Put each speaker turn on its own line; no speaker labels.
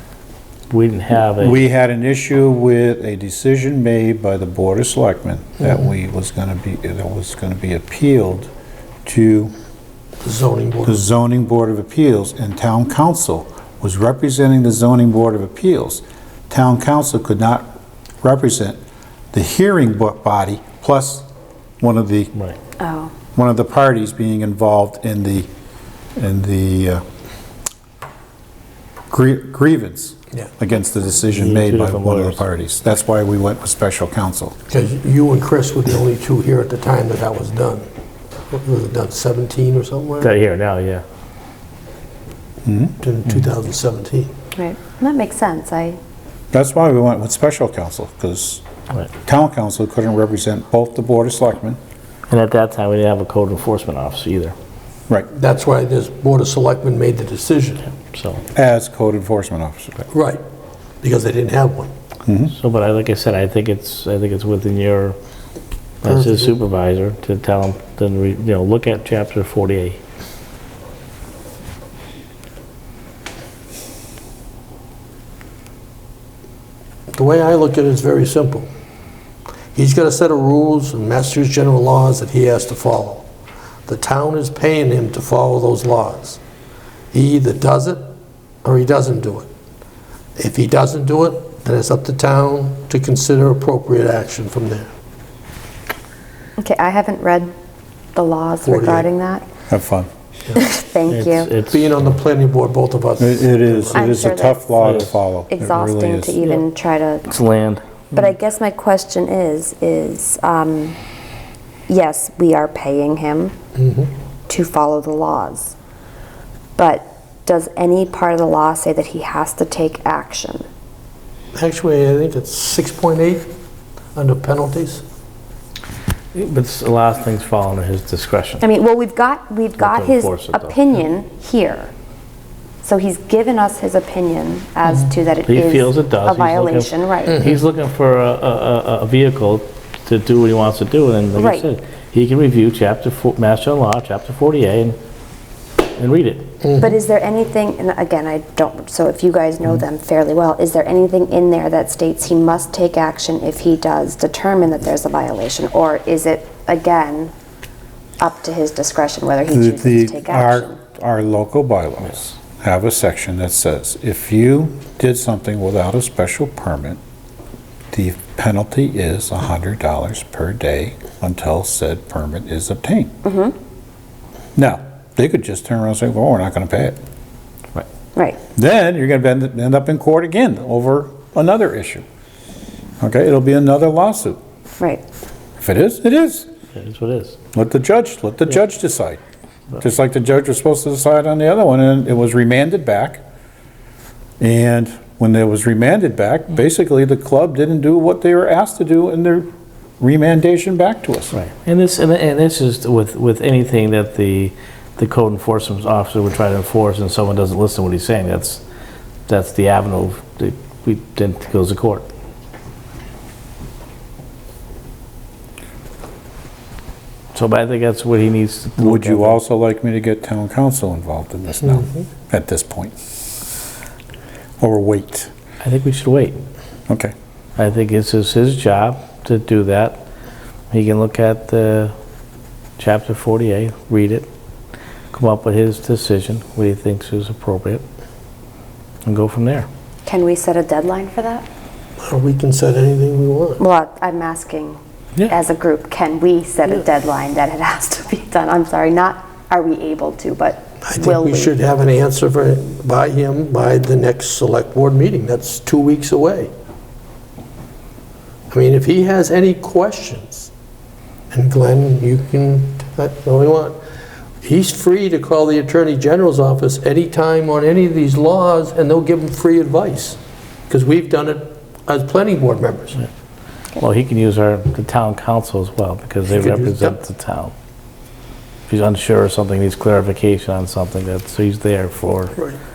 We didn't have a,
we had an issue with a decision made by the Board of Selectmen that
Mm-hmm.
we was gonna be, that was gonna be appealed to
the zoning board.
the zoning board of appeals and town council was representing the zoning board of appeals. Town council could not represent the hearing bo- body plus one of the,
right.
Oh,
one of the parties being involved in the, in the uh, grie- grievance
Yeah.
against the decision
Yeah,
made
two
by
different
one of the
lawyers.
parties. That's why we went with special counsel.
Because you and Chris were the only two here at the time that that was done. What was it done, 17 or somewhere?
Got here now, yeah.
In 2017.
right. That makes sense. I,
That's why we went with special counsel, because
Right.
town council couldn't represent both the board of selectmen.
And at that time, we didn't have a code enforcement officer either,
Right.
That's why this Board of Selectmen made the decision.
so.
As code enforcement officer.
Right, because they didn't have one.
So, but I, like I said, I think it's, I think it's within your, as his supervisor, to tell him, then, re- you know, look at chapter 48.
The way I look at it is very simple. He's got a set of rules and Massachusetts general laws that he has to follow. The town is paying him to follow those laws. He either does it or he doesn't do it. If he doesn't do it, then it's up to town to consider appropriate action from there.
okay, I haven't read the laws
48.
regarding that.
Have fun.
Thank
It's-
you.
It's,
Being on the planning board, both of us.
It it is, it
I'm
is a
sure
tough
that's
law to
Yes.
follow. It really
Exhausting to
is.
even try to,
it's land.
but I guess my question is, is, um, yes, we are paying him
Mm-hmm.
to follow the laws. But does any part of the law say that he has to take action?
Actually, I think it's 6.8 under penalties.
But it's- a lot of things fall under his discretion.
I mean, well, we've got, we've got
to
his
enforce it, though. Hmm.
opinion here. So he's given us his opinion as to that it
Mm-hmm. He
is
feels it does.
a
He's looking- Mm-hmm.
violation, right?
He's looking for a, a, a- a vehicle to do what he wants to do, and like I
Right.
said, he can review chapter, four- Mass General Law, chapter 48, and, and read it.
But is there anything, and again, I don't, so if you guys know them fairly well, is there anything in there that states he must take action if he does determine that there's a violation? Or is it, again, up to his discretion whether he chooses to
The,
take action?
our, our local bylaws have a section that says, if you did something without a special permit, the penalty is $100 per day until said permit is obtained.
Mm-hmm.
Now, they could just turn around and say, well, we're not going to pay it.
Right,
Then you're going to end up in court again over another issue. Okay, it'll be another lawsuit.
right.
If it is, it is.
That's what it is.
Let the judge, let the judge decide. Just like the judge was supposed to decide on the other one, and it was remanded back. And when it was remanded back, basically, the club didn't do what they were asked to do in their remandation back to us.
Right, and this, and and this is with, with anything that the, the code enforcement officer would try to enforce and someone doesn't listen to what he's saying, that's, that's the avenue that we, then goes to court. So, but I think that's what he needs to. look
Would you
at.
also like me to get town council involved in this now, at this point? Or wait?
I think we should wait.
Okay.
I think it's his, his job to do that. He can look at the chapter 48, read it, come up with his decision, what he thinks is appropriate, and go from there.
Can we set a deadline for that?
We can set anything we want.
Well, I'm asking,
Yeah.
as a group, can we set a deadline that it has to be done? I'm sorry, not are we able to, but
I think
will we?
we should have an answer for- by him by the next select board meeting. That's two weeks away. I mean, if he has any questions, and Glenn, you can, that's all you want. He's free to call the Attorney General's office anytime on any of these laws, and they'll give him free advice, because we've done it as planning board members.
Well, he can use our, the town council as well, because they
He could use-
represent the town. If he's unsure of something, needs clarification on something, that's, he's there for
Right.